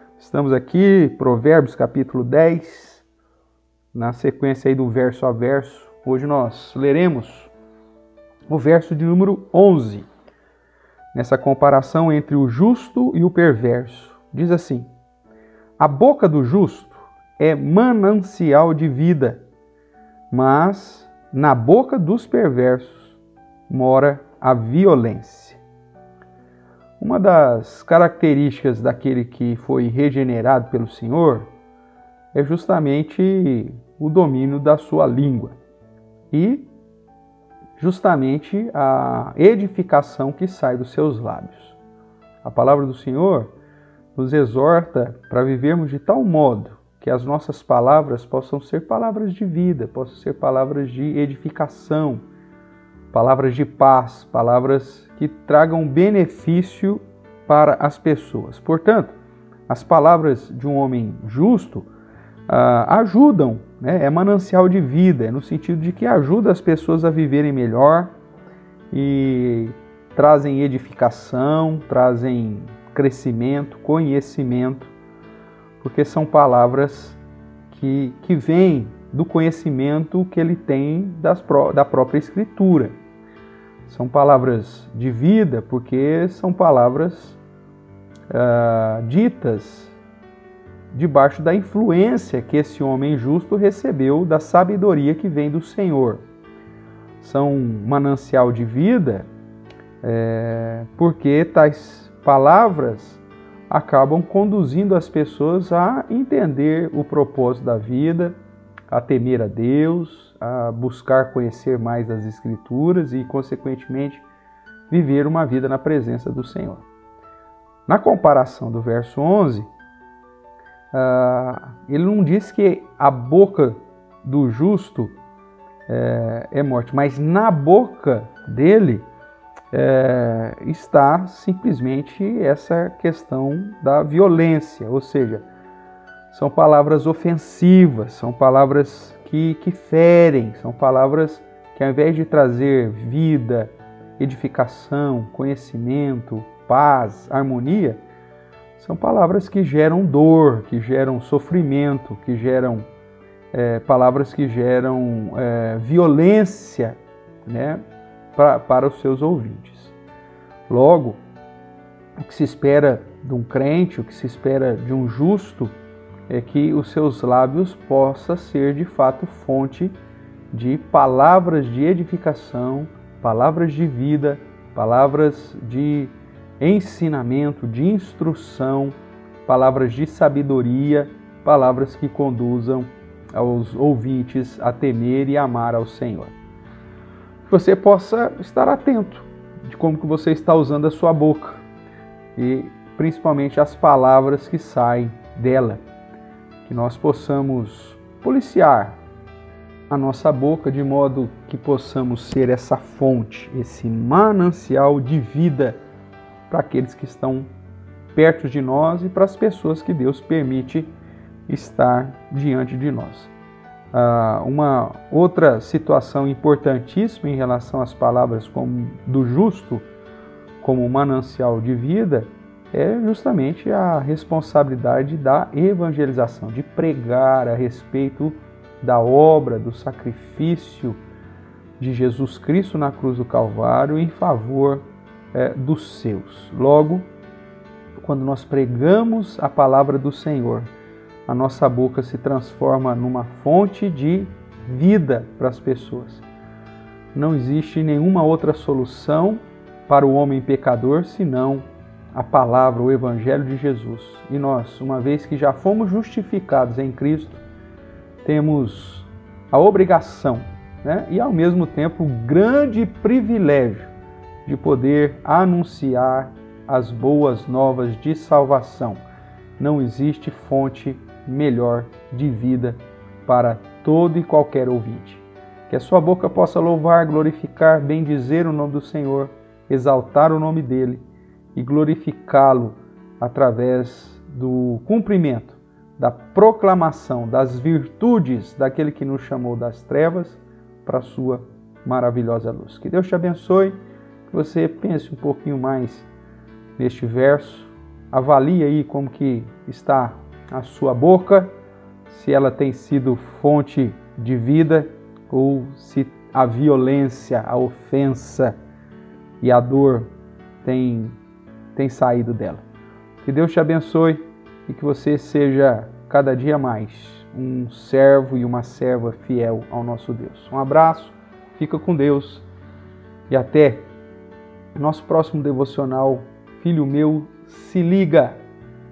Estamos aqui, Provérbios capítulo 10, na sequência aí do verso a verso. Hoje nós leremos o verso de número 11, nessa comparação entre o justo e o perverso. Diz assim: A boca do justo é manancial de vida, mas na boca dos perversos mora a violência. Uma das características daquele que foi regenerado pelo Senhor é justamente o domínio da sua língua e justamente a edificação que sai dos seus lábios. A palavra do Senhor nos exorta para vivermos de tal modo que as nossas palavras possam ser palavras de vida, possam ser palavras de edificação, palavras de paz, palavras que tragam benefício para as pessoas. Portanto, as palavras de um homem justo ah, ajudam, né? é manancial de vida, é no sentido de que ajuda as pessoas a viverem melhor e trazem edificação, trazem crescimento, conhecimento porque são palavras que, que vêm do conhecimento que ele tem das, da própria Escritura. São palavras de vida, porque são palavras uh, ditas debaixo da influência que esse homem justo recebeu da sabedoria que vem do Senhor. São manancial de vida, é, porque tais palavras acabam conduzindo as pessoas a entender o propósito da vida, a temer a Deus, a buscar conhecer mais das Escrituras e, consequentemente, viver uma vida na presença do Senhor. Na comparação do verso 11, ah, ele não diz que a boca do justo é, é morte, mas na boca dele é, está simplesmente essa questão da violência, ou seja, são palavras ofensivas, são palavras que, que ferem, são palavras que ao invés de trazer vida, edificação, conhecimento, paz, harmonia, são palavras que geram dor, que geram sofrimento, que geram é, palavras que geram é, violência, né? Pra, para os seus ouvintes. Logo, o que se espera de um crente, o que se espera de um justo, é que os seus lábios possa ser de fato fonte de palavras de edificação, palavras de vida, palavras de ensinamento, de instrução, palavras de sabedoria, palavras que conduzam aos ouvintes a temer e amar ao Senhor que você possa estar atento de como que você está usando a sua boca e principalmente as palavras que saem dela, que nós possamos policiar a nossa boca de modo que possamos ser essa fonte, esse manancial de vida para aqueles que estão perto de nós e para as pessoas que Deus permite estar diante de nós. Ah, uma outra situação importantíssima em relação às palavras como do justo como manancial de vida é justamente a responsabilidade da evangelização, de pregar a respeito da obra, do sacrifício de Jesus Cristo na cruz do Calvário em favor é, dos seus. Logo, quando nós pregamos a palavra do Senhor, a nossa boca se transforma numa fonte de vida para as pessoas. Não existe nenhuma outra solução para o homem pecador senão a palavra, o Evangelho de Jesus. E nós, uma vez que já fomos justificados em Cristo, temos a obrigação né? e, ao mesmo tempo, o grande privilégio de poder anunciar as boas novas de salvação. Não existe fonte melhor de vida para todo e qualquer ouvinte. Que a sua boca possa louvar, glorificar, bendizer o nome do Senhor, exaltar o nome dele e glorificá-lo através do cumprimento, da proclamação das virtudes daquele que nos chamou das trevas para a sua maravilhosa luz. Que Deus te abençoe, que você pense um pouquinho mais neste verso, avalie aí como que está a sua boca, se ela tem sido fonte de vida ou se a violência, a ofensa e a dor tem, tem saído dela. Que Deus te abençoe e que você seja cada dia mais um servo e uma serva fiel ao nosso Deus. Um abraço, fica com Deus e até nosso próximo devocional. Filho meu, se liga.